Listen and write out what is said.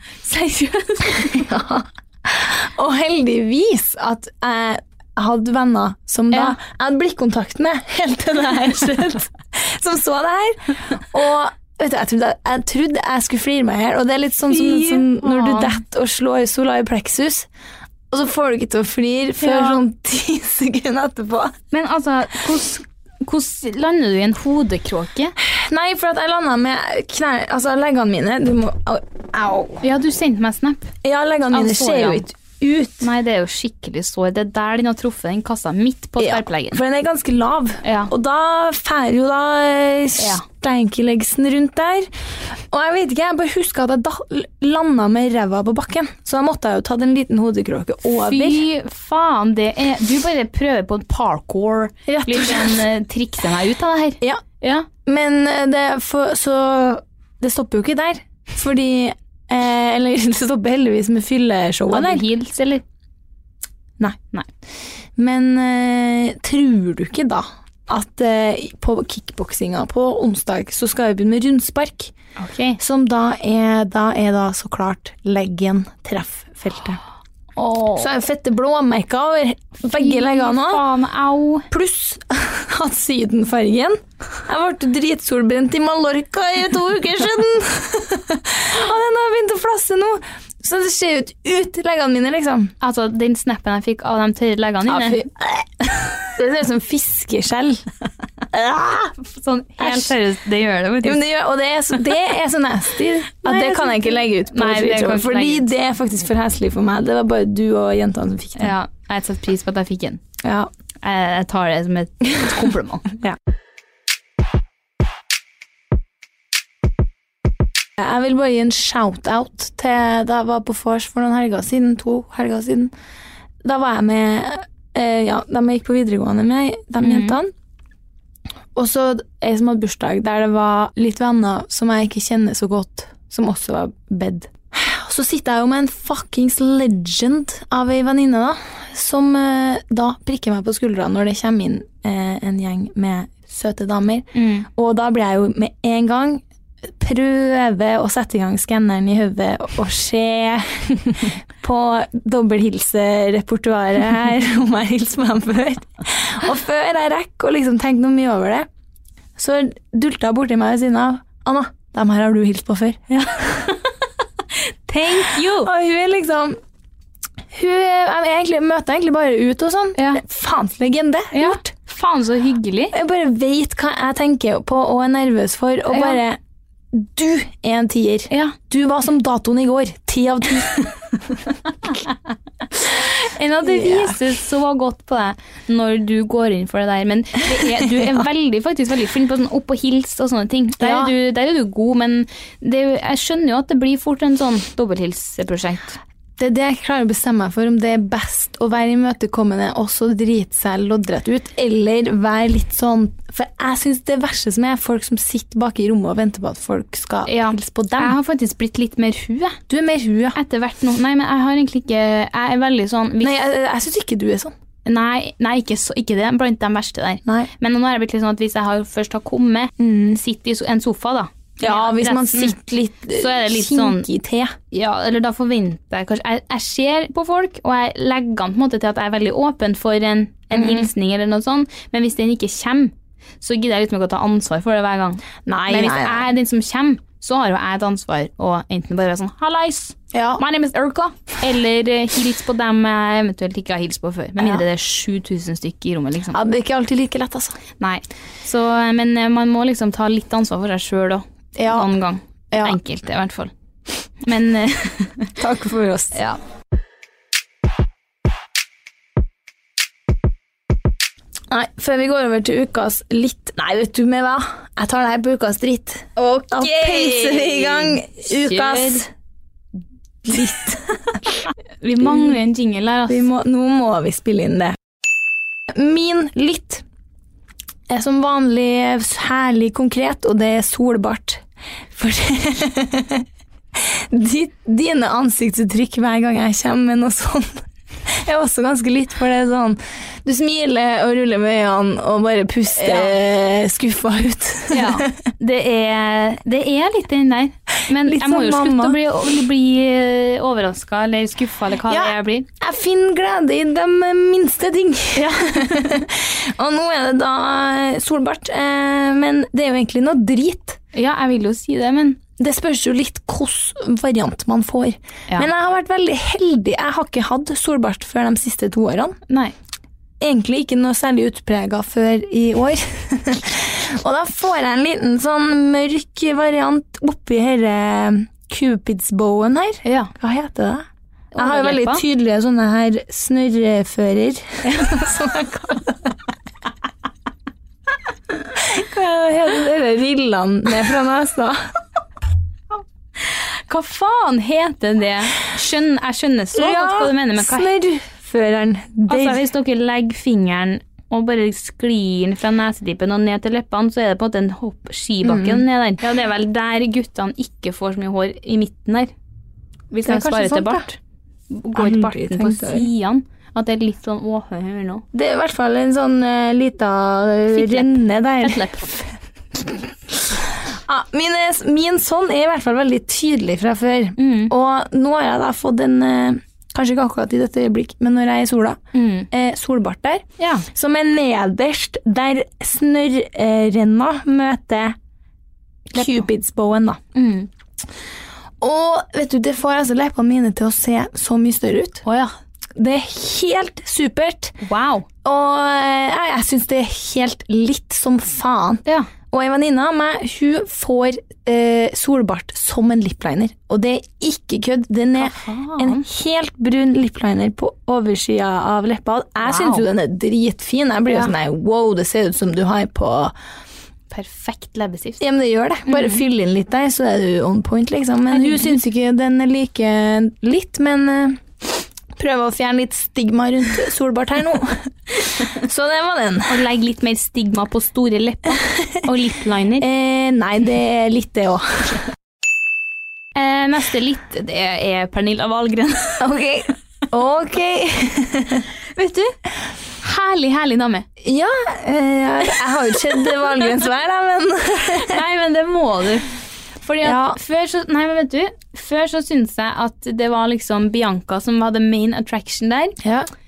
Seriøst? Og heldigvis at jeg hadde venner som da Ja. jeg hadde blikkontakt med helt til det her skjedde, som så det her. Og vet du, jeg trodde jeg, jeg, trodde jeg skulle flire meg her, og det er litt sånn som, Fy som når du faen. detter og slår sola i pleksus, og så får du ikke til å flire før Ja. sånn ti sekunder etterpå. Men altså, hvordan hvordan lander du i en hodekråke? Nei, for at jeg landa med knær, altså leggene mine Du må Au. au. Ja, du sendte meg snap. Ja, leggene mine Altså, ser jo ja. ikke ut. Nei, det er jo skikkelig sår. Det er der den har truffet den kassa, midt på Ja, tverrpleggen. for den er ganske lav. Ja. Og da fær jo da eh, Ja. steinkileggsen rundt der. Og jeg vet ikke, jeg bare husker at jeg da landa med ræva på bakken. Så da måtte jeg jo ta den liten hodekråke over. Fy faen, det er Du bare prøver på en parkour. Rett og Liksom eh, trikse meg ut av det her. Ja, Ja. men eh, det, for, så det stopper jo ikke der. Fordi eh, Eller det stopper heldigvis med fylleshowet Hadde der. du heels, eller? Nei. Nei. Men eh, tror du ikke da at eh, på kickboksinga på onsdag så skal vi begynne med rundspark? Ok. Som da er da, er da så klart leggen trefffeltet. Åh, Så er det fette blåmerker over begge leggene òg. Faen, au. Pluss at sydenfargen Jeg ble dritsolbrent i Mallorca i to uker siden! Og den har begynt å flasse nå. Så det ser jo ikke ut leggene mine, liksom. Altså, den snappen jeg fikk av de tørre leggene Ja, fy. dine, Det ser ut som fiskeskjell. sånn helt Æsj. seriøst, det gjør det, Jo, vet men du. det, gjør- og det er, så, det er så nasty at Nei, det det kan jeg ikke legge ut på Nei, det Twitter. kan ikke Fordi legge ut. det er faktisk for heslig for meg. Det var bare du og jentene som fikk det. Ja, jeg setter pris på at jeg fikk den. Ja. Jeg, jeg tar det som et et kompliment. Jeg vil bare gi en shout-out til da jeg var på vors for noen helger siden. To helger siden. Da var jeg med eh, ja, dem jeg gikk på videregående med, de jentene. Og så ei som hadde bursdag, der det var litt venner som jeg ikke kjenner så godt, som også var bedt. Og så sitter jeg jo med en fuckings legend av ei venninne, da, som eh, da prikker meg på skuldra når det kommer inn eh, en gjeng med søte damer. Og da blir jeg jo med en gang prøve å sette i gang skanneren i hodet og se på dobbelthilserepertoaret her, om jeg hilser på dem før. Og før jeg rekker å liksom tenke noe mye over det, så dulta hun borti meg ved siden av. 'Anna, dem her har du hilst på før.' Thank you! Og hun er liksom Hun er, jeg egentlig, møter henne egentlig bare ut og sånn. Ja. Faens legende. Ja. Faen, så hyggelig. Jeg bare veit hva jeg tenker på og er nervøs for, og Ja. bare Du er en tier. Ja. Du var som datoen i går. Ti av ti. Enn at det Ja. vises så godt på deg når du går inn for det der. Men det er, du er veldig, faktisk veldig flink på sånn opp og hils og sånne ting. Der, Ja. er, du, der er du god, men det, er jo- jeg skjønner jo at det blir fort en sånn dobbelthilseprosjekt. Det er det jeg klarer å bestemme meg for, om det er best å være imøtekommende og så drite seg loddrett ut, eller være litt sånn For jeg syns det verste som er, er folk som sitter bak i rommet og venter på at folk skal Ja. hilse på Jeg dem. har faktisk blitt litt mer hun, jeg. Du er mer hun, ja. Etter hvert nå. Nei, men jeg har egentlig ikke Jeg er veldig sånn hvis, Nei, jeg, jeg syns ikke du er sånn. Nei, nei ikke, så, ikke det. Blant de verste der. Nei. Mm. Men nå har jeg blitt litt sånn at hvis jeg har, først har kommet, sitter i so- en sofa, da. Ja, hvis man Resten. sitter litt Så er det litt sånn- kinkig til. Ja, eller da forventer jeg kanskje Jeg, jeg ser på folk, og jeg legger an på en måte til at jeg er veldig åpen for en, en Mhm. hilsning eller noe sånt, men hvis den ikke kommer, så gidder jeg liksom ikke å ta ansvar for det hver gang. Nei, men hvis nei, nei. jeg er den som kommer, så har jo jeg et ansvar å enten bare være sånn Hallais! Ja. My name is Erka. Eller eh, hils på dem jeg eventuelt ikke har hilst på før. Med mindre det er 7000 stykker i rommet, liksom. Ja, det er ikke alltid like lett, altså. Nei. Så, eh, men eh, man må liksom ta litt ansvar for seg sjøl òg. Ja. Noen gang. Ja. Enkelte, i hvert fall. Men eh, Takk for oss. ja. Nei, før vi går over til ukas litt Nei, vet du med hva? Jeg tar det her på ukas dritt. Ok! Da peiser vi i gang ukas Kjør. Vi mangler en jingle her, vi altså. må, Nå må vi spille inn det. Min litt er som vanlig herlig konkret, og det er solbart. For ditt, dine ansiktsuttrykk hver gang jeg kommer med noe sånt er også ganske litt, for det er sånn Du smiler og ruller med øynene og bare puster skuffa ut. Ja. Det er, det er litt den der. Men Litt jeg må som jo mamma. slutte å bli, å bli overraska eller skuffa eller hva Ja. det er jeg blir. Jeg finner glede i de minste ting. og nå er det da solbart, eh, men det er jo egentlig noe drit. Ja, jeg vil jo si det, men Det spørs jo litt hvilken variant man får. Ja. Men jeg har vært veldig heldig. Jeg har ikke hatt solbart før de siste to årene. nei. Egentlig ikke noe særlig utprega før i år. og da får jeg en liten sånn mørk variant oppi herre cupidsbowen her. Ja. Hva heter det? Jeg har jo veldig Overleppa. tydelige sånne her snørrefører, som jeg kaller det. Hva heter det? Rillene ned fra nesa. Hva faen heter det? Skjønn, jeg skjønner så godt hva du mener, men hva snørrføreren. Altså, Der. hvis dere legger fingeren og bare sklir den fra nesetippen og ned til leppene, så er det på en måte en hopp skibakke Mm. ned der. Ja, det er vel der guttene ikke får så mye hår i midten der. Hvis Det er de sparer kanskje til sant, bart. Går ikke Aldri barten på tenkt over. sidene. At det er litt sånn åh, hør hør nå. Det er i hvert fall en sånn eh, lita eh, Fittlepp. renne der. Fettlepp. Ja, min, er- min sånn er i hvert fall veldig tydelig fra før. Mm. Og nå har jeg da fått en eh, Kanskje ikke akkurat i dette øyeblikk, men når jeg er i sola. Mm. Eh, solbart der. Ja. Som er nederst der snørrenna møter cupidsbowen, da. Mm. Og vet du, det får altså leppene mine til å se så mye større ut. Å ja. Det er helt supert, Wow. og eh, jeg, jeg syns det er helt litt som faen. Ja. Og ei venninne av meg hun får eh, solbart som en lipliner, og det er ikke kødd. Den er faen? en helt brun lipliner på oversida av leppa. Jeg syns jo den er dritfin. Jeg blir jo Ja. sånn nei, wow, det ser ut som du har på Perfekt leppestift. Ja, men det gjør det. Bare Mhm. fyll inn litt der, så er du on point, liksom. Men hun syns ikke den er like litt, men eh, prøv å fjerne litt stigma rundt solbart her nå. så det var den. Og legg litt mer stigma på store lepper. Og lipliner. Eh, nei, det er litt det òg. Eh, neste litt, det er Pernilla Wahlgren. Ok. Ok. Vet du? Herlig, herlig dame. Ja, eh, jeg har jo ikke sett Valgrens vær, da, men Nei, men det må du. Fordi at Ja. før så Nei, men vet du. Før så syntes jeg at det var liksom Bianca som var the main attraction der. Ja.